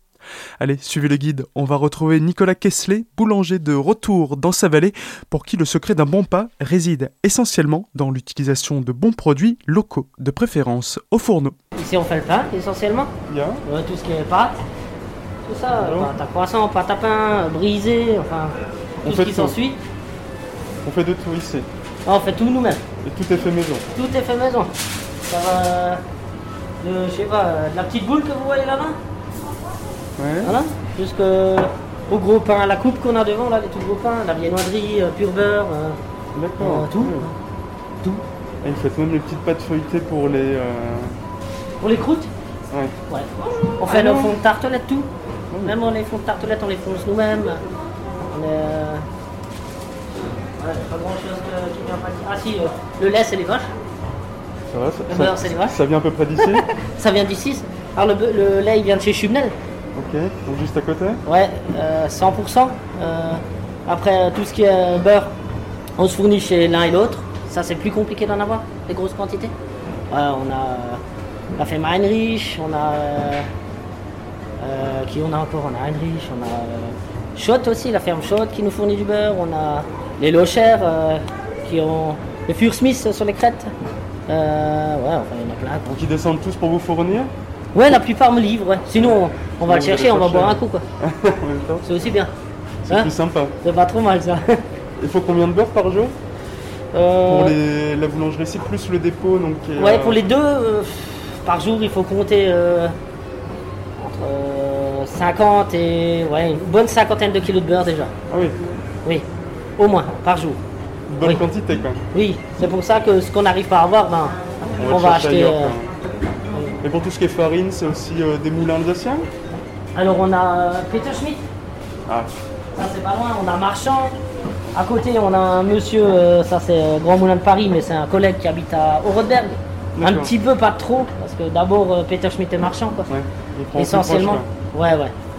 Allez, suivez le guide, on va retrouver Nicolas Kessler, boulanger de retour dans sa vallée, pour qui le secret d'un bon pas réside essentiellement dans l'utilisation de bons produits locaux, de préférence au fourneau. Ici, on fait le pain, essentiellement. Euh, tout ce qui est pâte, tout ça, euh, Bon. pâte à croissant, pâte à pain, euh, brisée, enfin, On tout fait ce qui tout. s'ensuit. On fait de tout ici, Ah, on fait tout nous-mêmes. et tout est fait maison. Tout est fait maison. Ça va euh, de, je sais pas, euh, de la petite boule que vous voyez là-bas, voilà, jusqu'au gros pain, la coupe qu'on a devant, là, les tout gros pains, la viennoiserie, euh, pur beurre, euh, Oh. euh, tout. Tout. Et vous faites même les petites pâtes feuilletées pour les... euh, Pour les croûtes, ouais. On fait nos fonds de tartelettes, tout. Même on les fonds de tartelettes, on les fonce nous-mêmes. On est, euh, voilà, pas grand chose qui vient pas Ah si, euh, le lait c'est les vaches. Ça, va, ça, Le beurre, c'est les vaches. vient à peu près d'ici Ça vient d'ici. Alors le, be- le lait il vient de chez Chumnel. Ok, donc juste à côté Ouais, euh, 100%. Euh, après euh, tout ce qui est euh, beurre, on se fournit chez l'un et l'autre. Ça c'est plus compliqué d'en avoir, des grosses quantités. Ouais, on a euh, la Femme Heinrich, on a euh, euh, qui on a encore, on a Heinrich, on a euh, Schott aussi, la ferme Schott qui nous fournit du beurre, on a les Lochères euh, qui ont le Fursmith sur les crêtes. Euh, ouais, enfin il y en a plein. quoi. Donc ils descendent tous pour vous fournir Ouais, la plupart me livrent, ouais. Sinon, on, on Ouais, va le vous chercher, allez on va chercher, boire un ouais. coup, quoi. En même temps, C'est aussi bien. c'est Hein plus sympa. C'est pas trop mal, ça. Il faut combien de beurre par jour Euh, Pour les, la boulangerie ici, plus le dépôt, donc... qui est, Ouais, euh, pour les deux, euh, par jour, il faut compter euh, entre euh, 50 et... Ouais, une bonne cinquantaine de kilos de beurre, déjà. Ah oui, Oui, au moins, par jour. une bonne Oui. quantité, quoi. Oui, c'est pour ça que ce qu'on n'arrive pas à avoir, ben, on, le va chercher acheter... ailleurs, euh, quoi. Et pour tout ce qui est farine, c'est aussi euh, des moulins alsaciens Alors, on a euh, Peter Schmidt, Ah, Ça c'est pas loin, on a Marchand. À côté, on a un monsieur, euh, ça c'est euh, Grand Moulin de Paris, mais c'est un collègue qui habite à Orodberg. Un D'accord. petit peu, pas trop, parce que d'abord euh, Peter Schmidt est marchand, quoi. ouais. Il prend plus Essentiellement. proche, quoi. ouais, ouais.